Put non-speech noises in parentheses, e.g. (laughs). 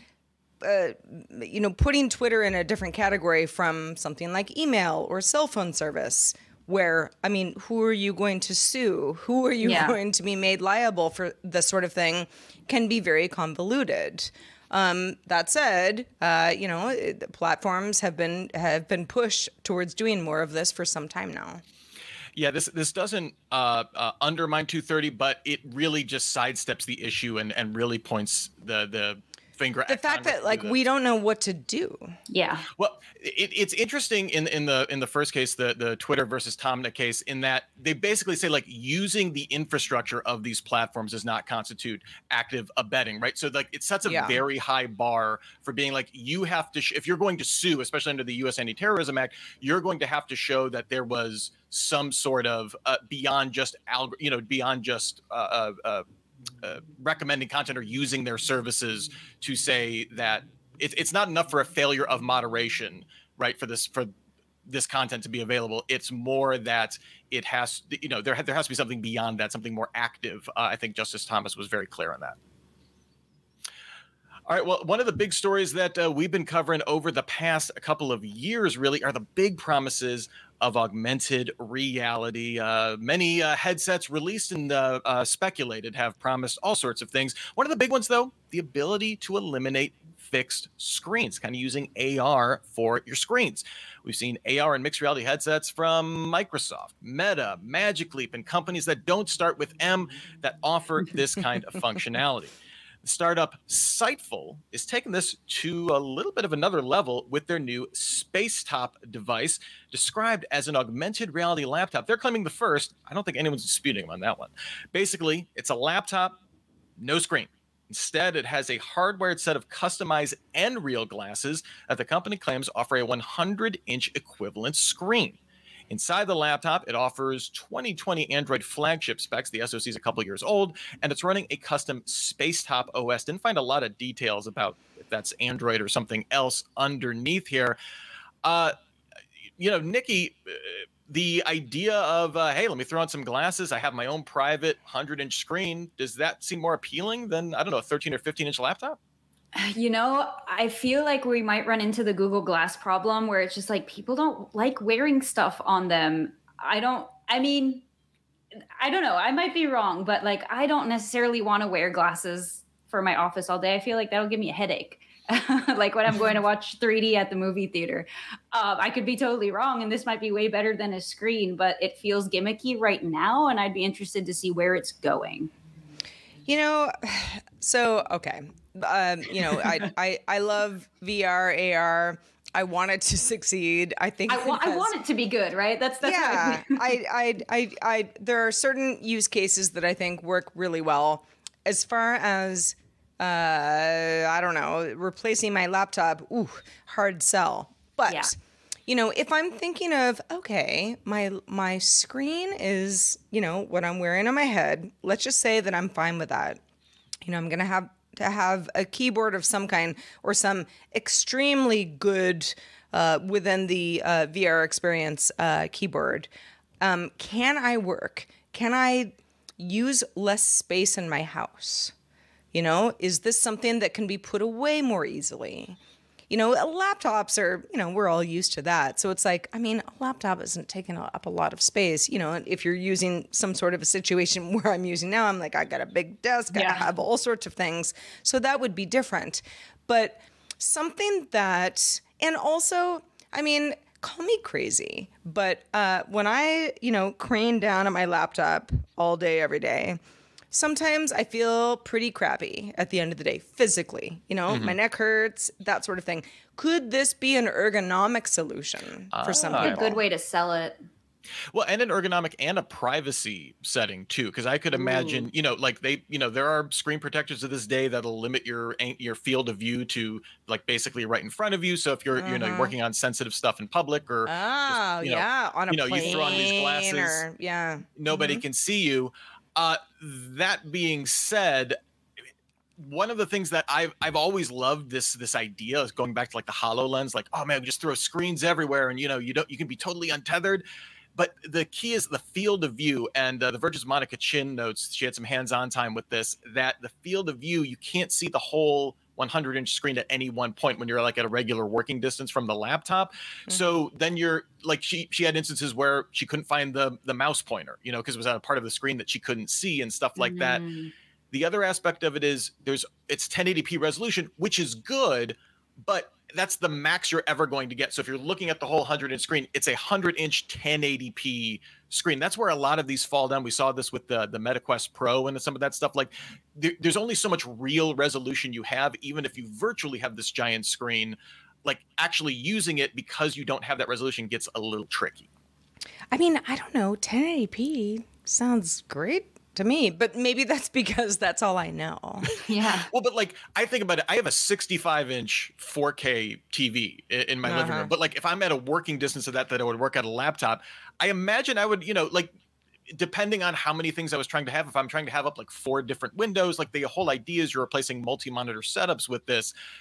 uh, you know, putting Twitter in a different category from something like email or cell phone service, where, I mean, who are you going to sue? Who are you yeah. going to be made liable for this sort of thing can be very convoluted. Um, that said, uh, you know, platforms have been have been pushed towards doing more of this for some time now. Yeah, this this doesn't uh, uh, undermine 230, but it really just sidesteps the issue and and really points the the finger. The fact that like we don't know what to do. Yeah. Well, it, it's interesting in in the in the first case, the the Twitter versus Taamneh case, in that they basically say like using the infrastructure of these platforms does not constitute active abetting, right? So like it sets a Yeah. very high bar for being like you have to sh- if you're going to sue, especially under the U.S. Anti-Terrorism Act, you're going to have to show that there was some sort of uh, beyond just alg- you know beyond just uh, uh, uh, recommending content or using their services to say that it, it's not enough for a failure of moderation, right? For this for this content to be available, it's more that it has you know there there has to be something beyond that, something more active. Uh, I think Justice Thomas was very clear on that. All right. Well, one of the big stories that uh, we've been covering over the past couple of years really are the big promises of augmented reality. Uh, many uh, headsets released and uh, uh, speculated have promised all sorts of things. One of the big ones, though, the ability to eliminate fixed screens, kind of using AR for your screens. We've seen AR and mixed reality headsets from Microsoft, Meta, Magic Leap, and companies that don't start with M that offer this kind of (laughs) functionality. The startup Sightful is taking this to a little bit of another level with their new Spacetop device, described as an augmented reality laptop. They're claiming the first. I don't think anyone's disputing them on that one. Basically, it's a laptop, no screen. Instead, it has a hardwired set of customized Nreal glasses that the company claims offer a 100 inch equivalent screen. Inside the laptop, it offers 2020 Android flagship specs. The SoC is a couple years old, and it's running a custom Spacetop OS. Didn't find a lot of details about if that's Android or something else underneath here. Uh, you know, Niki, uh, the idea of uh, hey, let me throw on some glasses. I have my own private 100 inch screen. Does that seem more appealing than I don't know, a 13 or 15 inch laptop? (sighs) You know, I feel like we might run into the Google Glass problem where it's just like people don't like wearing stuff on them. I don't, I mean, I don't know. I might be wrong, but like I don't necessarily want to wear glasses for my office all day. I feel like that'll give me a headache. (laughs) like when I'm going to (laughs) watch 3D at the movie theater. Um, I could be totally wrong, and this might be way better than a screen, but it feels gimmicky right now, and I'd be interested to see where it's going. You know, (sighs) so okay. Um, you know, I, (laughs) I I love VR, AR. I want it to (laughs) succeed. I think I, wa- I want it to be good, right? That's that's yeah. I, (laughs) I, I, I, there are certain use cases that I think work really well. As far as, uh, I don't know, replacing my laptop, ooh, hard sell. But, Yeah. You know, if I'm thinking of, okay, my my screen is, you know, what I'm wearing on my head. Let's just say that I'm fine with that. You know, I'm gonna have to have a keyboard of some kind or some extremely good uh, within the uh, VR experience uh, keyboard. Um, can I work? Can I use less space in my house? You know, is this something that can be put away more easily? You know, laptops are, you know, we're all used to that. So it's like, I mean, a laptop isn't taking up a lot of space. You know, if you're using some sort of a situation (laughs) where I'm using now, I'm like, I got a big desk, I have all sorts of things. So that would be different. But something that, and also, I mean, call me crazy, but uh, when I, you know, crane down at my laptop all day, every day, sometimes I feel pretty crappy at the end of the day, physically. You know, mm-hmm. my neck hurts, that sort of thing. Could this be an ergonomic solution for some Ah. a good way to sell it. Well, and an ergonomic and a privacy setting too, because I could imagine, you know, like they, you know, there are screen protectors to this day that'll limit your your field of view to like basically right in front of you. So if you're, you know, you're uh-huh. working on sensitive stuff in public or Oh, you know, yeah, on a you know, you throw on these glasses, or yeah. nobody mm-hmm. can see you. Uh, that being said, one of the things that I've I've always loved this this idea is going back to like the Hololens, like oh man, we just throw screens everywhere, and you know you don't you can be totally untethered. But the key is the field of view, and uh, the Verge's Monica Chin notes she had some hands-on time with this. That the field of view, you can't see the whole 100 inch screen at any one point when you're like at a regular working distance from the laptop. So then you're like she she had instances where she couldn't find the the mouse pointer, you know, because it was on a part of the screen that she couldn't see and stuff like that. Mm. The other aspect of it is there's it's 1080p resolution, which is good, but that's the max you're ever going to get. So if you're looking at the whole 100 inch screen, it's a 100 inch 1080p screen. That's where a lot of these fall down. We saw this with the the MetaQuest Pro and some of that stuff. Like there, there's only so much real resolution you have, even if you virtually have this giant screen. Like actually using it because you don't have that resolution gets a little tricky. I mean, I don't know. 1080p sounds great to me, but maybe that's (laughs) because that's all I know. (laughs) Yeah. Well, but like I think about it, I have a 65 inch 4K TV in, in my living Uh-huh. room. But like if I'm at a working distance of that, that I would work at a laptop, I imagine I would, you know, like depending on how many things I was trying to have, if I'm trying to have up like four different windows, like the whole idea is you're replacing multi-monitor setups with this.